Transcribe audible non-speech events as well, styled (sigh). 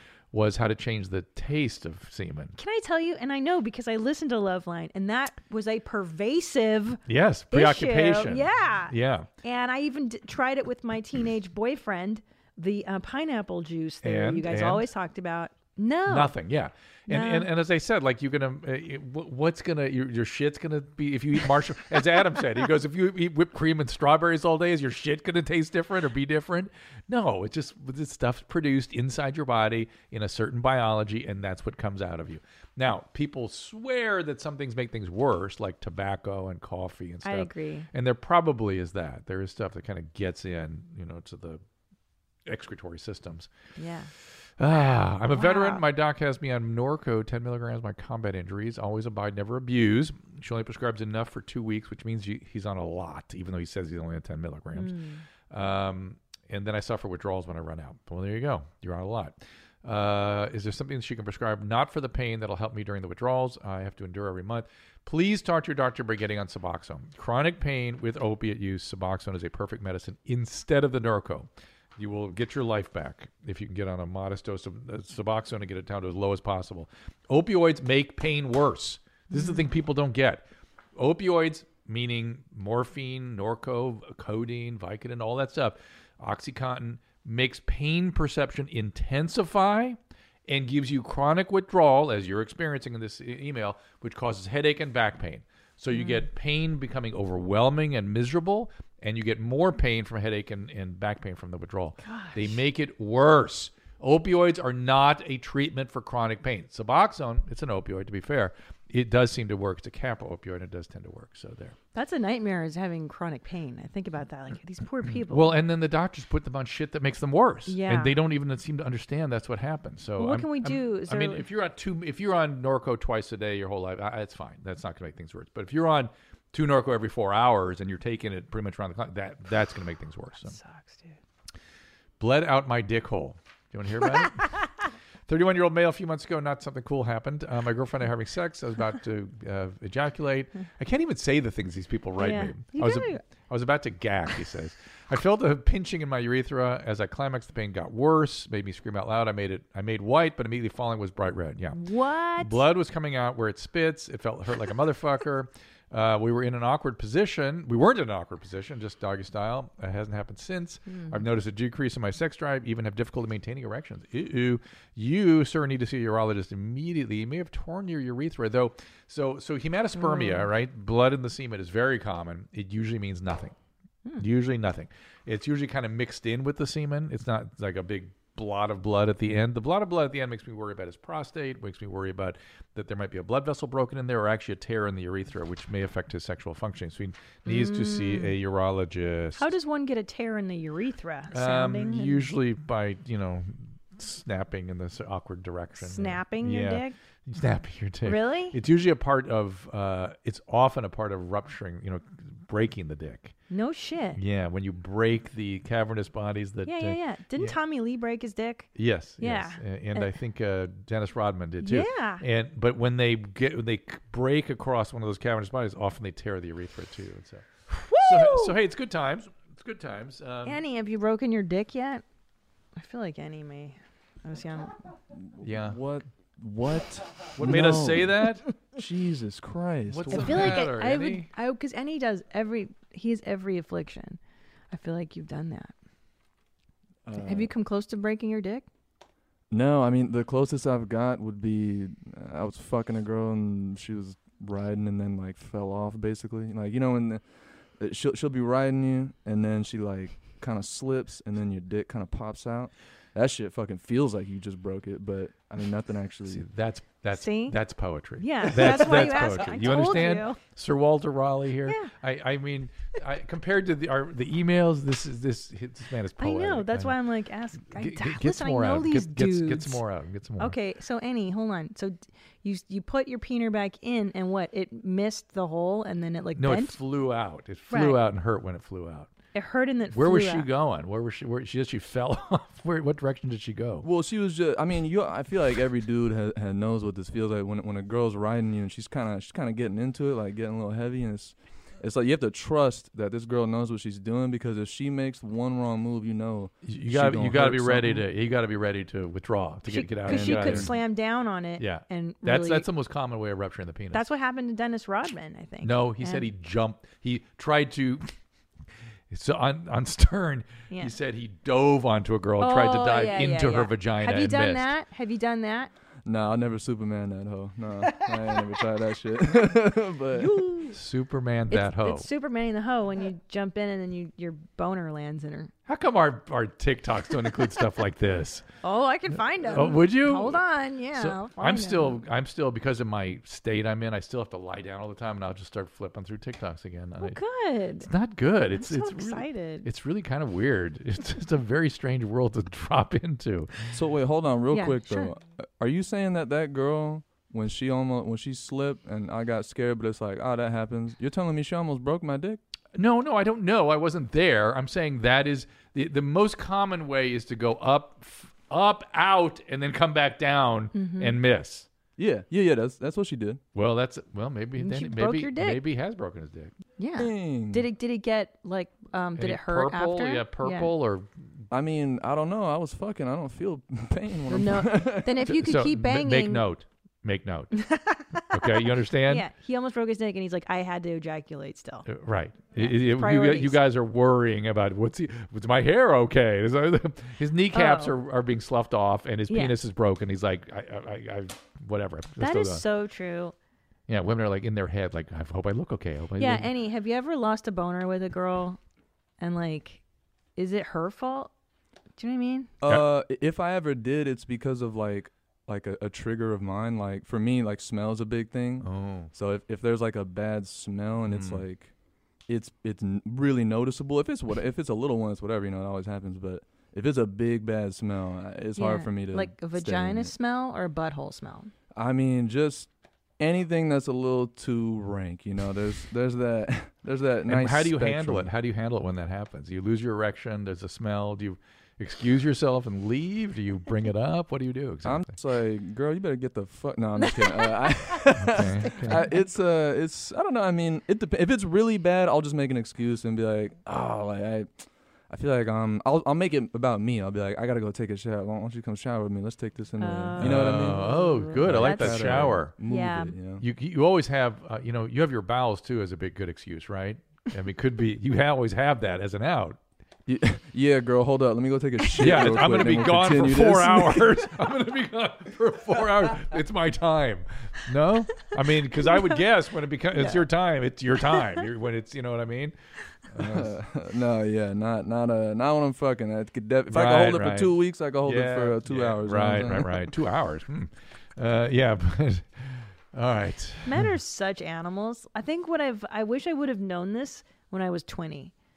was how to change the taste of semen. Can I tell you? And I know because I listened to Loveline, and that was a pervasive Yes, preoccupation. Issue. Yeah. yeah. And I even d- tried it with my teenage boyfriend, the uh, pineapple juice there And- you guys and? always talked about. No. Nothing. Yeah. And, No. and and as I said, like you're gonna, uh, it- wh- what's gonna your, your shit's gonna be if you eat marshmallow. (laughs) as Adam said, he goes, if you eat whipped cream and strawberries all day, is your shit gonna taste different or be different? No, it's just this stuff's produced inside your body in a certain biology, and that's what comes out of you. Now, people swear that some things make things worse, like tobacco and coffee and stuff. I agree. And there probably is that. There is stuff that kind of gets in, you know, to the excretory systems. Yeah. Ah, I'm a Wow. veteran. My doc has me on Norco, 10 milligrams. My combat injuries always abide, never abuse. She only prescribes enough for two weeks, which means you, he's on a lot, even though he says he's only on 10 milligrams. Um, and then I suffer withdrawals when I run out. Well, there you go. You're on a lot. Uh, is there something she can prescribe, not for the pain, that'll help me during the withdrawals I have to endure every month? Please talk to your doctor about getting on Suboxone. Chronic pain with opiate use, Suboxone is a perfect medicine instead of the Norco. You will get your life back if you can get on a modest dose of uh, Suboxone and get it down to as low as possible. Opioids make pain worse. This is the thing people don't get. Opioids, meaning morphine, Norco, codeine, Vicodin, all that stuff, OxyContin, makes pain perception intensify and gives you chronic withdrawal, as you're experiencing in this e- email, which causes headache and back pain. So you get pain becoming overwhelming and miserable, and you get more pain from headache and, and back pain from the withdrawal. They make it worse. Opioids are not a treatment for chronic pain. Suboxone, it's an opioid to be fair. It does seem to work. It's a kappa opioid, and it does tend to work. So there. That's a nightmare is having chronic pain. I think about that. Like these poor people. Mm. Well, and then the doctors put them on shit that makes them worse. Yeah. And they don't even seem to understand that's what happens. So Well, what I'm- can we I'm- do? Is I mean, there- if you're on two, if you're on Norco twice a day your whole life, I, I- it's fine. That's not going to make things worse. But if you're on two Norco every four hours and you're taking it pretty much around the clock, that that's going to make things worse. So. Sucks, dude. Bled out my dick hole. Do you want to hear about (laughs) it? 31 year old male a few months ago, not something cool happened. Uh, my girlfriend and I were having sex. I was about to uh, ejaculate. I can't even say the things these people write Yeah. me. You I was, gotta- I was about to gag, he says. I felt a pinching in my urethra as I climaxed. The pain got worse, made me scream out loud. I made it, I made white, but immediately falling was bright red. Yeah. What? Blood was coming out where it spits. It felt hurt like a motherfucker. Uh, we were in an awkward position. We weren't in an awkward position, just doggy style. It hasn't happened since. I've noticed a decrease in my sex drive, even have difficulty maintaining erections. Ew. You, sir, need to see a urologist immediately. You may have torn your urethra, though. So, so hematospermia, right? Blood in the semen is very common. It usually means nothing. Hmm. Usually nothing. It's usually kind of mixed in with the semen. It's not like a big blot of blood at the end. The blot of blood at the end makes me worry about his prostate, makes me worry about that there might be a blood vessel broken in there or actually a tear in the urethra, which may affect his sexual functioning. So he needs to see a urologist. Hmm. How does one get a tear in the urethra? Sounding. um, and usually by, you know, snapping in this awkward direction. Snapping your yeah. dick? (laughs) Snapping your dick. Really? It's usually a part of, uh, it's often a part of rupturing, you know, breaking the dick. No shit. Yeah, when you break the cavernous bodies that. Yeah, uh, yeah, yeah. Didn't Tommy Lee break his dick? Yes. Yeah. Yes. A- And I think uh, Dennis Rodman did too. Yeah. And but when they get when they c- break across one of those cavernous bodies, often they tear the urethra too. And so. So, so hey, it's good times. It's good times. Um, Annie, have you broken your dick yet? I feel like Annie may. I was young. yeah. What? What? What made us say that? Jesus Christ! What's Wha- I feel like matter, I, I would. Annie? I because Annie does every. He has every affliction. I feel like you've done that. Uh, have you come close to breaking your dick? no, I mean the closest I've got would be uh, I was fucking a girl and she was riding and then like fell off basically. Like you know when the, uh, she'll she'll be riding you and then she like kind of slips and then your dick kind of pops out. That shit fucking feels like you just broke it, but I mean nothing actually. (laughs) See, that's that's See? that's poetry. Yeah, that's, that's why you that's asked. poetry. I you told understand, you. Sir Walter Raleigh here. Yeah. I, I mean, I, compared to the our, the emails, this is this this man is poetic. I know. That's I why I'm like, ask. I, Get, get, get listen, some more I know out. these get, dudes. Get, get some more out. Get some more. out. Okay, so Annie, hold on. So d- you s- you put your peener back in, and what? It missed the hole, and then it like No, bent. it flew out. It flew Right. out and hurt when it flew out. It hurt, and then Where flew was she out. going? Where was she? Where she she fell (laughs) off. Where? What direction did she go? Well, she was just. I mean, you. I feel like every dude ha ha knows what this feels like when when a girl's riding you and she's kind of she's kind of getting into it, like getting a little heavy, and it's it's like you have to trust that this girl knows what she's doing because if she makes one wrong move, you know she You got gonna you got hurt to be ready something. to you got to be ready to withdraw to get, get out. Because and she get out could there. slam down on it. Yeah, and that's really, that's the most common way of rupturing the penis. that's what happened to Dennis Rodman, I think. no, he said And- he jumped. He tried to. (laughs) So on on Stern, Yeah. he said he dove onto a girl, and tried to Oh, dive yeah, yeah, into her yeah. vagina. Have you and done missed. that? Have you done that? Nah, I'll never Superman that hoe. Nah, I (laughs) ain't never tried that shit. (laughs) but Superman It's- that hoe. It's Superman and the hoe when you jump in and then you your boner lands in her. How come our our TikToks don't include stuff like this? Oh, I can find him. Oh, would you? Hold on, (laughs) yeah. So I'll I'm find 'em. still, I'm still because of my state I'm in. I still have to lie down all the time, and I'll just start flipping through TikToks again. I- Well, good. It's not good. It's so it's excited. Really, it's really kind of weird. (laughs) It's just a very strange world to (laughs) drop into. so wait, hold on, real Yeah, quick sure. though. Are you saying that that girl? When she almost when she slipped and I got scared, but it's like, oh, that happens. You're telling me she almost broke my dick? No, no, I don't know. I wasn't there. I'm saying that is the the most common way is to go up, f- up, out, and then come back down Mm-hmm. and miss. Yeah, yeah, yeah. That's that's what she did. Well, that's well, maybe And then, she maybe broke your dick. maybe he has broken his dick. Yeah. Dang. Did it? Did it get like? Um, did Any it hurt purple? after? Yeah, purple or I mean, I don't know. I was fucking. I don't feel (laughs) pain when Well, (laughs) I'm. No. then if you could so keep ma- banging, Make note. (laughs) Make note. okay, you understand? yeah, he almost broke his neck, and he's like, I had to ejaculate still. Uh, Right. It- it- you- you, Priorities. guys are worrying about what's he, what's my hair okay? Is I- (laughs) his kneecaps Oh. are, are being sloughed off and his Yeah. penis is broken. He's like, I, I, I, I whatever. Let's That go is on. so true. yeah, women are like in their head, like, I hope I look okay. I hope I Yeah, look- Annie, have you ever lost a boner with a girl, and like, is it her fault? Do you know what I mean? Uh, i- if I ever did, it's because of like like a, a trigger of mine. Like for me, like smell's a big thing. Oh. Hmm. So if, if there's like a bad smell and it's like it's it's n- really noticeable. If it's what if it's a little one, it's whatever. You know, it always happens. But if it's a big bad smell, I- it's hard Yeah. for me to like a stay in vagina it. smell or a butthole smell. I mean, just anything that's a little too rank. You know, there's there's that (laughs) there's that And nice. how do you handle it? spectrum. How do you handle it when that happens? You lose your erection. There's a smell. Do you excuse yourself and leave? Do you bring it up? What do you do I'm exactly? just like, girl, you better get the fuck. No, I'm just kidding. Uh, I, Okay, (laughs) okay. I, it's uh, it's I don't know. I mean, it dep- if it's really bad, I'll just make an excuse and be like, oh, like I, I feel like um, I'll I'll make it about me. I'll be like, I gotta go take a shower. Why don't you come shower with me? Let's take this in. the you know what I mean? Oh, oh, good. I like that That's- Gotta shower. Move Yeah. It, you know? You you always have uh, you know you have your bowels too as a big good excuse, right? I mean, could be you ha- always have that as (laughs) an out. Y- yeah, girl, hold up. Let me go (laughs) take a shit. Yeah, real I'm quick, going and to be we'll gone for continue four this. (laughs) (laughs) hours. I'm going to be gone for four hours. It's my time. No, I mean, because I (laughs) would guess when it becomes it's your time. It's your time. You're, when it's you know what I mean. no, yeah, not not uh, not when I'm fucking. I could def- if I could hold Right, it right. for two weeks, I could hold it for uh, two yeah, hours. you know what I'm Right, saying? right, right. Two hours. Hmm. Uh, yeah, (laughs) but all right. Men (laughs) are such animals. I think what I've I wish I would have known this when I was 20.